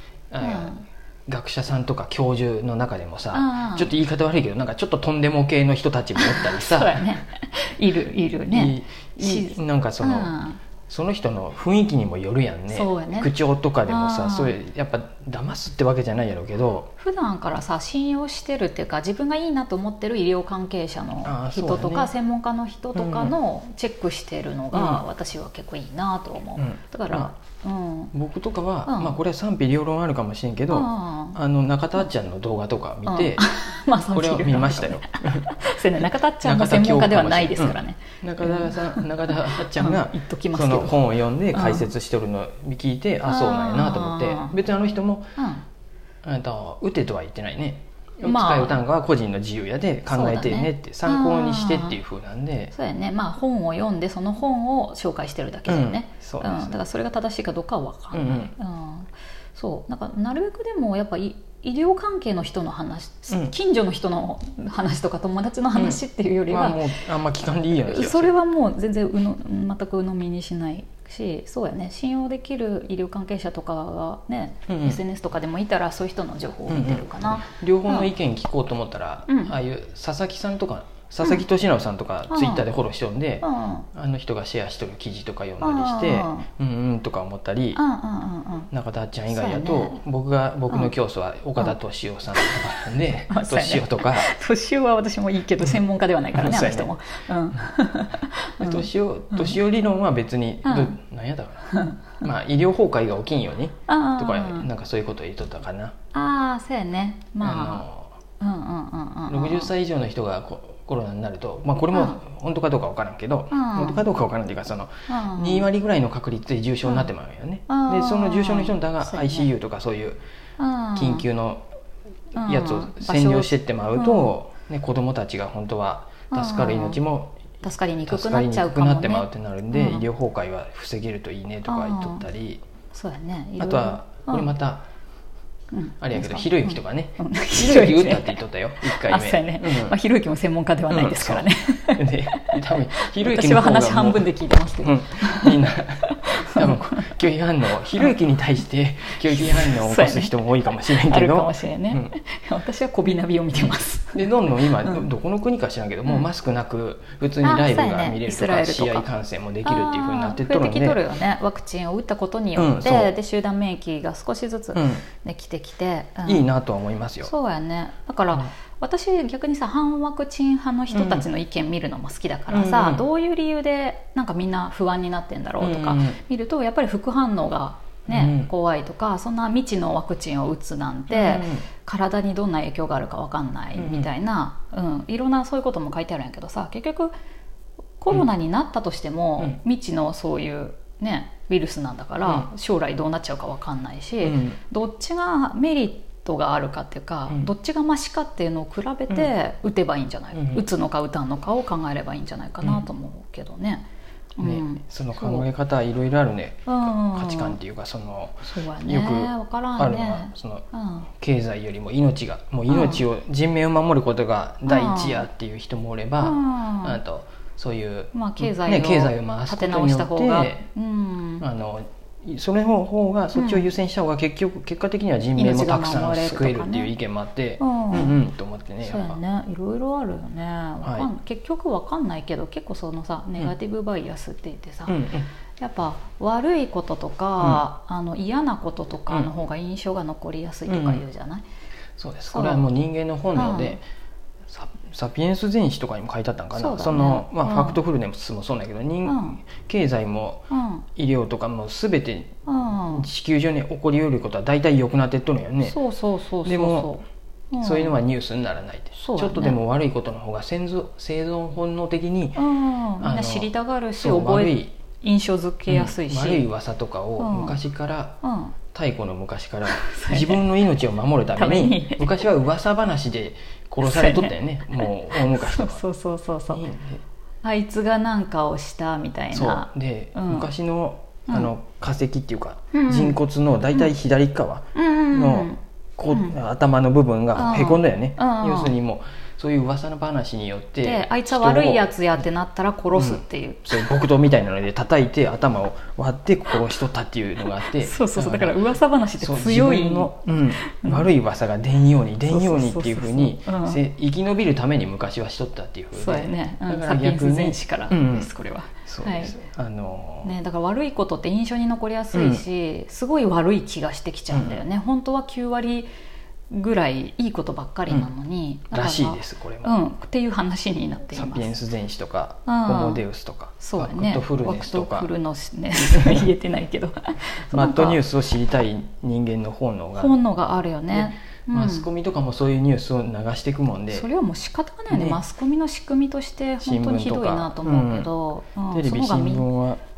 その、うんあ学者さんとか教授の中でもうんさうんちょっと言い方悪いけどなんかちょっととんでも系の人たちもおったり そうさやねいるいるねいいしなんかその、うんその人の雰囲気にもよるやんねそうやね口調とかでもあさーそういうやっぱ騙すってわけじゃないやろうけど普段からさ信用してるっていうか自分がいいなと思ってる医療関係者あのーそう人とだか、ね専門家の人とかのチェックしてるのが、うん私は結構いいなと思う、うんだから、うん、僕とかは、うんまあ、これは賛否両論あるかもしれんけど、ああの中田あっちゃんの動画とか見て、ー まあこれを見ましたよよ そうね中田っちゃんが専門家ではないですからね、中田さん中田あっちゃうんんが言っときますそけのど、本を読んで解説してるの聞いて、あそうなんやなと思ってあー別にあの人もうんえっと打てとは言ってないね、まあ使う単価は個人の自由やで考えてそうだねねって、参考にしてっていうふうなんでそうやねまあ本を読んでその本を紹介してるだけだよね、ううんんそうですねだからそれが正しいかどうかは分かんない、うんそうなんかなるべくでもやっぱり医療関係の人の話、うん近所の人の話とか友達の話っていうよりまあは、もうあんま聞かんでいいような気がすそるれはもう全然うの全く鵜呑みにしないしそうやね信用できる医療関係者とかがね、うんうん SNS とかでもいたらそういう人の情報を見てるかな、両方の意見聞こうと思ったら、うんああいう佐々木さんとか佐々木俊直さんとか、うんツイッターでフォローしてるんでう、んうんあの人がシェアしとる記事とか読んだりして、うんうんとか思ったり、うんうんうん中田あっちゃん以外だと、そうやね僕が僕の教祖は岡田敏夫さんとかなんでうんあそうやね敏夫とか年上は私もいいけど専門家ではないからね、そうやあのね人も。うんうん敏夫敏夫理論は別に、どうんなんやだから、 まあ医療崩壊が起きんようにあーとかなんかそういうことを言っとったかな、ああそうやねまああうんうんうのんうん60歳以上の人がこコロナになると、まあ、これもうん本当かどうかわからんけど、うん本当かどうかわからんっていうかそのうんうん2割ぐらいの確率で重症になってまうよね、うんでその重症の人がそうやね ICU とかそういううん緊急のやつを占領してってまうと、ね、子供たちが本当は助かる命も助かりにく助かくなりっにちゃくうくかも、ね、なってまうってなるんで、うん医療崩壊は防げるといいねとか言っとったりそうやねいあろいろとはこれまたうんあれやけどひろゆきとかねうんひろゆき打ったって言っとったよ1回目あそうやね、うんまあ、ひろゆきも専門家ではないですからね、で多分ひろゆき私のは方がもう話半分で聞いてますけど、うん、みんな多分拒否反応ひろゆきに対して拒否反応を起こす人も多いかもしれんあけるかどもしれないね、私は小びなびを見てますでどんどん今、うんどこの国か知らんけどもううんマスクなく普通にライブあそうやがね見れるとイスラかエルとか試合観戦もできるっていうふうになってっとあー増るえんてできとるよねワクチンを打ったことによって、うんそうで集団免疫が少しずつできてきて、うんいいなとは思いますよ。そうやねだから、うん私逆にさ反ワクチン派の人たちの意見見るのも好きだからうんさ、うんどういう理由でなんかみんな不安になってんだろうとかうんうん見るとやっぱり副反応が、ねうん怖いとかそんな未知のワクチンを打つなんて、うん体にどんな影響があるかわかんないうんうんみたいな、うんいろんなそういうことも書いてあるんやけどさ結局コロナになったとしても、うん未知のそういう、ね、ウイルスなんだから、将来どうなっちゃうかわかんないし、うんどっちがメリットがあるかっていうか、うんどっちがマシかっていうのを比べて打てばいいんじゃない、うん打つのか打たんのかを考えればいいんじゃないかなと思うけどね。うんね、その考え方はいろいろあるねうん価値観っていうかそのそうやねよく分からあんるのはね。そのうん経済よりも命がもう命を人命を守ることが第一やっていう人もおれば、うんあとそういう、まあ、経済を,、ね、経済を回す立ことてによって直した方が、うん、あのそれの方がそっちを優先した方が結局、結果的には人命もたくさん救えるっていう意見もあって、命うが守んれるとかねうんうんと思ってねそうやっやぱねいろいろあるよねわかん、はい結局わかんないけど結構そのさネガティブバイアスって言ってさ、うんうんやっぱ悪いこととか、あの嫌なこととかの方が印象が残りやすいとか言うじゃない、そうですそこうれはもう人間の本能うんで、ササピエンス全史とかにも書いてあったんかなそそ,、うだねの、まあうんファクトフルネスもそうなんやけど人、うん経済もうん医療とかも全てうん地球上に起こりうることは大体良くなってっとるんよねそそうそうそうそうでもうう,、んいうのはニュースにならないって、ちそょうだねっとでも悪いことの方が生存生存本能的にうんみんあのな知りたがるしそう覚悪えい印象づけやすいし、うん悪い噂とかをうん昔から、うん太古の昔から そうやね自分の命を守るためにために昔は噂話で殺されとったよねもう大昔そとうかそうそうそうそういいねあいつが何かをしたみたいそうなで、うん昔のうんあの化石っていうか、うん人骨の大体左側うんうんうの、んこううん頭の部分がへこんだよね、うん要するにもうそういう噂の話によってであいつは悪いや人をつやってなったら殺すっていう、そう木刀みたいなので叩いて頭を割って殺しとったっていうのがあって そうそうそうだから噂話ってそう強自い分のの、うん悪い噂が出んように出んようにっていうふうにそうそうそうそううんせ生き延びるために昔はしとったっていうふうでそうやね、うん、だかサらピエン逆スに全史からうです、んこれは、そうです、あのーね、だから悪いことって印象に残りやすいし、すごい悪い気がしてきちゃうんだよね、本当は9割ぐらいいいことばっかりなのに、だかららしいですこれうも、ん、っていう話になっていサまピエンす。ス全史とかホうんモデウスとかそうやワクね。トフルネスとワかクトフルノス ね、言えてないけど。マッドニュース。スを知りたい人間の本能が、本能があるよねね。うんマスコミとかもそういうニュースを流していくもんでそれはもう仕方がないよねねマスコミの仕組みとして本当にひどいなと思うけど、うんテレそビの新方がみ聞は、